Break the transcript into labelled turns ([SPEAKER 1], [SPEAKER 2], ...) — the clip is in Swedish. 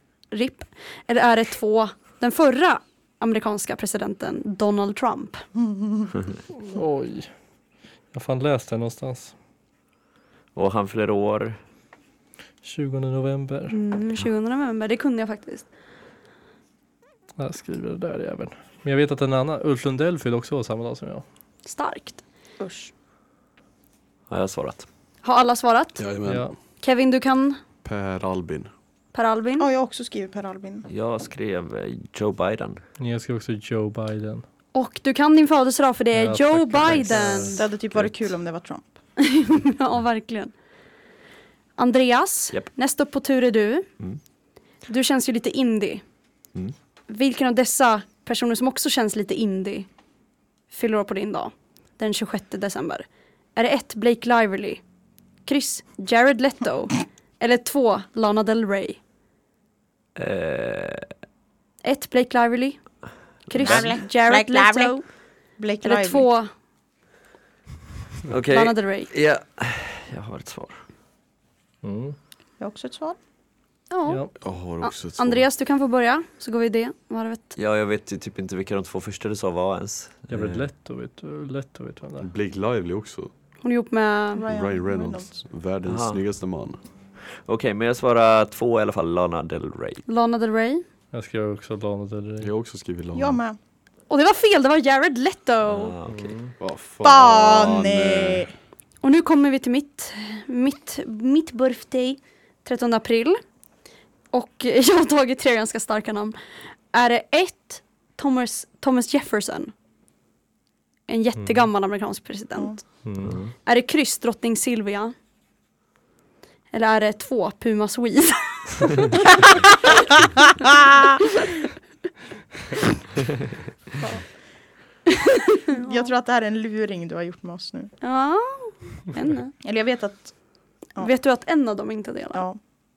[SPEAKER 1] RIP. Eller är det två, den förra amerikanska presidenten, Donald Trump?
[SPEAKER 2] Oj. Jag har fan läst det någonstans.
[SPEAKER 3] Och han fyller år.
[SPEAKER 2] 20 november.
[SPEAKER 1] Mm, 20 november, det kunde jag faktiskt.
[SPEAKER 2] Jag skriver det där jäveln. Men jag vet att en annan, Ulf Lundell fyllde också år samma dag som jag.
[SPEAKER 1] Starkt.
[SPEAKER 4] Usch.
[SPEAKER 3] Har jag svarat.
[SPEAKER 1] Har alla svarat?
[SPEAKER 5] Jajamän.
[SPEAKER 2] Ja.
[SPEAKER 1] Kevin, du kan
[SPEAKER 5] Per Albin.
[SPEAKER 1] Per Albin?
[SPEAKER 4] Ja, jag har också skrivit Per Albin.
[SPEAKER 3] Jag skrev eh, Joe Biden.
[SPEAKER 2] Jag skrev också Joe Biden.
[SPEAKER 1] Och du kan din födelsedag för det är
[SPEAKER 2] Ja,
[SPEAKER 1] Joe
[SPEAKER 2] tack.
[SPEAKER 1] Biden.
[SPEAKER 4] Det hade typ varit kul om det var Trump.
[SPEAKER 1] Ja, verkligen. Andreas,
[SPEAKER 3] Japp.
[SPEAKER 1] näst upp på tur är du.
[SPEAKER 3] Mm.
[SPEAKER 1] Du känns ju lite indie.
[SPEAKER 3] Mm.
[SPEAKER 1] Vilken av dessa personer som också känns lite indie fyller år på din dag? Den 26 december. Är det ett Blake Lively? Kryss Jared Leto? Eller två Lana Del Rey?
[SPEAKER 3] Eh,
[SPEAKER 1] Ett Blake Lively? Kryss
[SPEAKER 4] Lively.
[SPEAKER 1] Jared
[SPEAKER 4] Blake Lively.
[SPEAKER 1] Leto?
[SPEAKER 4] Blake
[SPEAKER 1] Eller
[SPEAKER 4] Lively.
[SPEAKER 1] två
[SPEAKER 3] Okej.
[SPEAKER 1] Lana Del Rey?
[SPEAKER 3] Ja. Jag har ett svar.
[SPEAKER 2] Mm.
[SPEAKER 4] Jag har också ett svar.
[SPEAKER 1] Ja.
[SPEAKER 2] Ja.
[SPEAKER 5] Jag har
[SPEAKER 1] Ah,
[SPEAKER 5] också ett svar.
[SPEAKER 1] Andreas, du kan få börja, så går vi det varvet.
[SPEAKER 3] Ja, jag vet ju typ inte vilka de två första du sa var ens. Eh,
[SPEAKER 2] Jävligt lätt att veta, lätt att veta vem det är.
[SPEAKER 5] Blake Lively också.
[SPEAKER 1] Hon är ihop med...
[SPEAKER 4] Ryan
[SPEAKER 5] Ryan Reynolds. Världens
[SPEAKER 3] Aha.
[SPEAKER 5] snyggaste man.
[SPEAKER 3] Okej, men jag svarar två i alla fall, Lana Del Rey.
[SPEAKER 1] Lana Del Rey.
[SPEAKER 2] Jag skrev också Lana Del Rey.
[SPEAKER 5] Jag har också skrivit Lana.
[SPEAKER 4] Jag med.
[SPEAKER 1] Och det var fel, det var Jared Leto!
[SPEAKER 3] Ah, okej.
[SPEAKER 2] Mm.
[SPEAKER 5] Vad fan.
[SPEAKER 4] Fan!
[SPEAKER 5] eh.
[SPEAKER 4] nej.
[SPEAKER 1] Och nu kommer vi till mitt, mitt, mitt birthday, 13 april. Och jag har tagit tre ganska starka namn. Är det ett Thomas, Thomas Jefferson? En jättegammal amerikansk president.
[SPEAKER 2] Mm.
[SPEAKER 1] Är det kryss drottning Silvia? Eller är det två Puma Swede?
[SPEAKER 4] Jag tror att det här är en luring du har gjort med oss nu.
[SPEAKER 1] ja, en.
[SPEAKER 4] Eller jag vet att, Ja.
[SPEAKER 1] Vet du att en av dem inte delar?
[SPEAKER 4] ja.